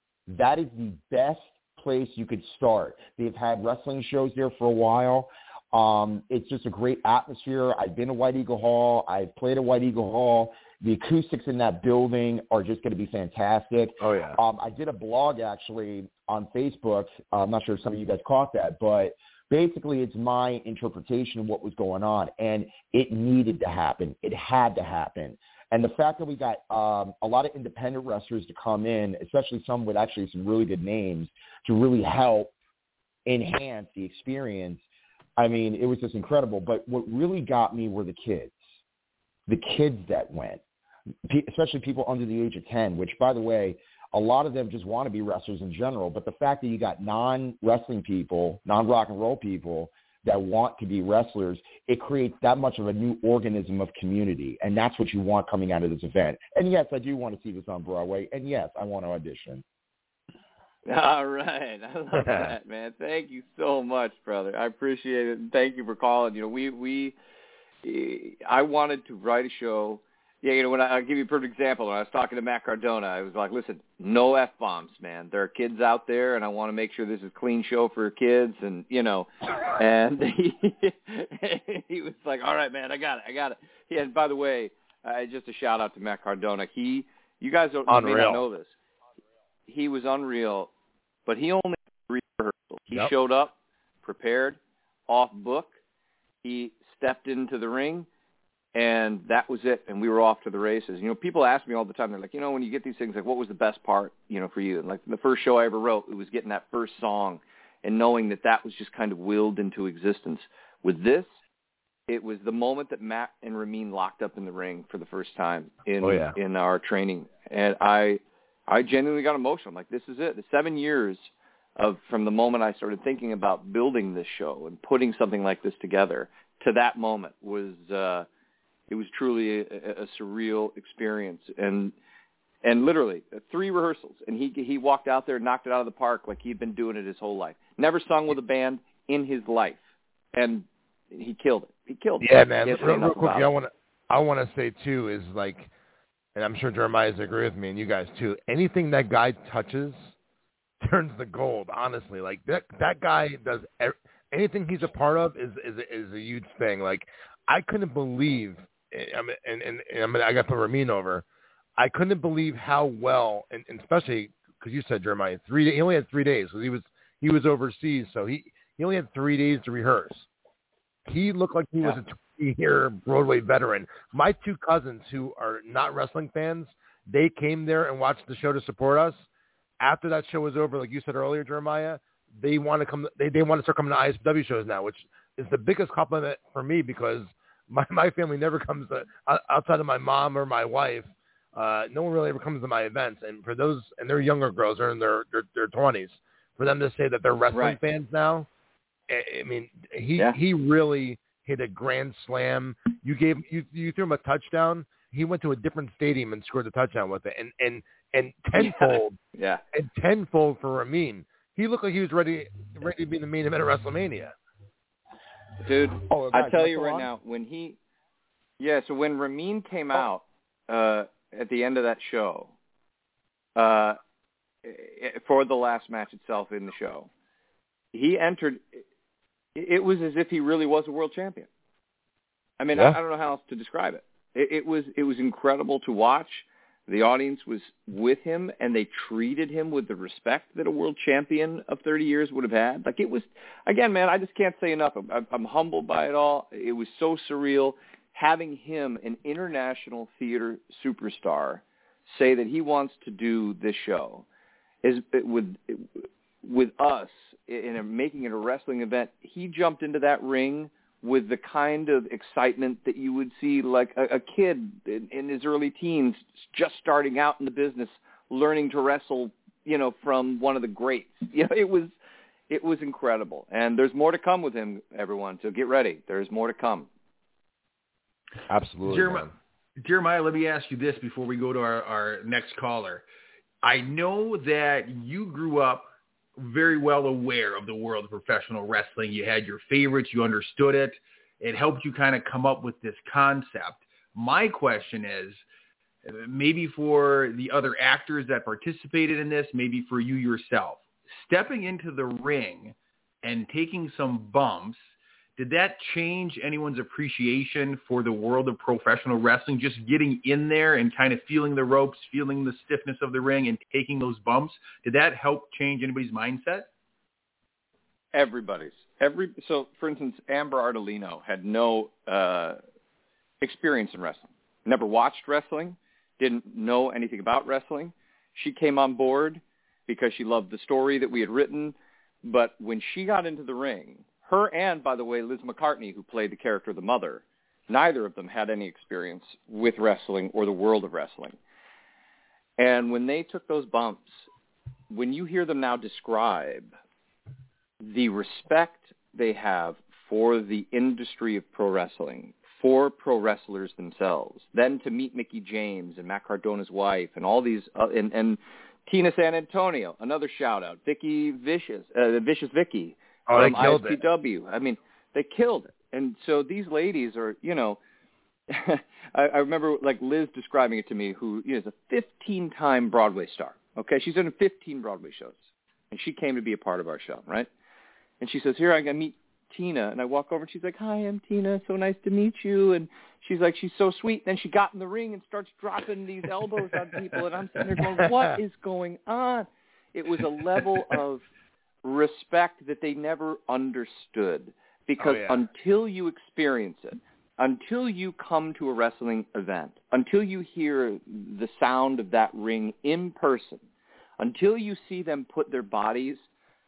that is the best place you could start. They've had wrestling shows there for a while. Um, it's just a great atmosphere. I've been to White Eagle Hall. I've played at White Eagle Hall. The acoustics in that building are just going to be fantastic. Oh yeah. Um, I did a blog actually on Facebook. I'm not sure if some of you guys caught that, but basically it's my interpretation of what was going on, and it needed to happen. It had to happen. And the fact that we got um, a lot of independent wrestlers to come in, especially some with actually some really good names, to really help enhance the experience I mean, it was just incredible. But what really got me were the kids, the kids that went, especially people under the age of 10, which, by the way, a lot of them just want to be wrestlers in general. But the fact that you got non-wrestling people, non-rock and roll people that want to be wrestlers, it creates that much of a new organism of community. And that's what you want coming out of this event. And yes, I do want to see this on Broadway. And yes, I want to audition. All right, I love that, man. Thank you so much, brother. I appreciate it, and thank you for calling. You know, we we, I wanted to write a show. Yeah, you know, when I, I'll give you a perfect example. When I was talking to Matt Cardona, I was like, "Listen, no f bombs, man. There are kids out there, and I want to make sure this is a clean show for kids." And you know, and he, he was like, "All right, man, I got it, I got it." Yeah, and by the way, uh, just a shout out to Matt Cardona. He, you guys don't you may not know this he was unreal, but he only rehearsals. He Yep. showed up, prepared, off book. He stepped into the ring, and that was it. And we were off to the races. You know, people ask me all the time. They're like, you know, when you get these things, like, what was the best part, you know, for you? And like the first show I ever wrote, it was getting that first song and knowing that that was just kind of willed into existence. With this, it was the moment that Matt and Ramin locked up in the ring for the first time in Oh, yeah. in our training, and I I genuinely got emotional. I'm like, this is it. The seven years of from the moment I started thinking about building this show and putting something like this together to that moment was uh, it was truly a, a surreal experience and and literally three rehearsals and he he walked out there and knocked it out of the park like he'd been doing it his whole life. Never sung with a band in his life, and he killed it. He killed it. Yeah, man. Real, real about I want to I want to say too is like, and I'm sure Jeremiah's agree with me, and you guys too. Anything that guy touches turns to gold. Honestly, like that that guy does anything he's a part of is is is a huge thing. Like I couldn't believe, I and and, and I, mean, I got to Ramin over. I couldn't believe how well, and, and especially because you said Jeremiah three. He only had three days because he was he was overseas, so he he only had three days to rehearse. He looked like he was a 20 year Broadway veteran. My two cousins who are not wrestling fans, they came there and watched the show to support us. After that show was over, like you said earlier, Jeremiah, they want to come. They they want to start coming to ISPW shows now, which is the biggest compliment for me because my my family never comes to, outside of my mom or my wife. Uh, no one really ever comes to my events, and for those and they're younger girls, they're in their their twenties. For them to say that they're wrestling Right. fans now, I, I mean, he Yeah. he really hit a grand slam. You gave you you threw him a touchdown. He went to a different stadium and scored the touchdown with it, and and and tenfold Yeah. and tenfold for Ramin. He looked like he was ready ready to be the main event of WrestleMania. Dude, Oh, I tell you right on? now, when he, yeah, so when Ramin Oh. came out uh, at the end of that show, uh, for the last match itself in the show, he entered. It was as if he really was a world champion. I mean, I, I don't know how else to describe it. it. It was it was incredible to watch. The audience was with him, and they treated him with the respect that a world champion of 30 years would have had. Like it was, again, man, I just can't say enough. I'm, I'm- humbled by it all. It was so surreal having him, an international theater superstar, say that he wants to do this show is with with us in a, making it a wrestling event. He jumped into that ring with the kind of excitement that you would see like a, a kid in, in his early teens just starting out in the business learning to wrestle you know from one of the greats you know it was it was incredible and there's more to come with him everyone so get ready there's more to come Absolutely. Jeremiah, Jeremiah, let me ask you this before we go to our, our next caller. I know that you grew up very well aware of the world of professional wrestling. You had your favorites. You understood it. It helped you kind of come up with this concept. My question is, maybe for the other actors that participated in this, maybe for you yourself, stepping into the ring and taking some bumps, did that change anyone's appreciation for the world of professional wrestling? Just getting in there and kind of feeling the ropes, feeling the stiffness of the ring and taking those bumps, did that help change anybody's mindset? Everybody's. Every so, for instance, Amber Ardolino had no uh, experience in wrestling. Never watched wrestling. Didn't know anything about wrestling. She came on board because she loved the story that we had written. But when she got into the ring, her and, by the way, Liz McCartney, who played the character of the mother, neither of them had any experience with wrestling or the world of wrestling. And when they took those bumps, when you hear them now describe the respect they have for the industry of pro wrestling, for pro wrestlers themselves, then to meet Mickie James and Matt Cardona's wife and all these, uh, and, and Tina San Antonio, another shout out. Vicky Vicious, uh, Vicious Vicky Oh, they from killed it. I mean, they killed it. And so these ladies are, you know, I, I remember like Liz describing it to me, who you know, is a 15-time Broadway star. Okay, she's in 15 Broadway shows, and she came to be a part of our show, right? And she says, "Here, I'm gonna meet Tina." And I walk over, and she's like, "Hi, I'm Tina. So nice to meet you." And she's like, "She's so sweet." Then she got in the ring and starts dropping these elbows on people, and I'm sitting there going, "What is going on?" It was a level of respect that they never understood because Oh, yeah. until you experience it, until you come to a wrestling event, until you hear the sound of that ring in person, until you see them put their bodies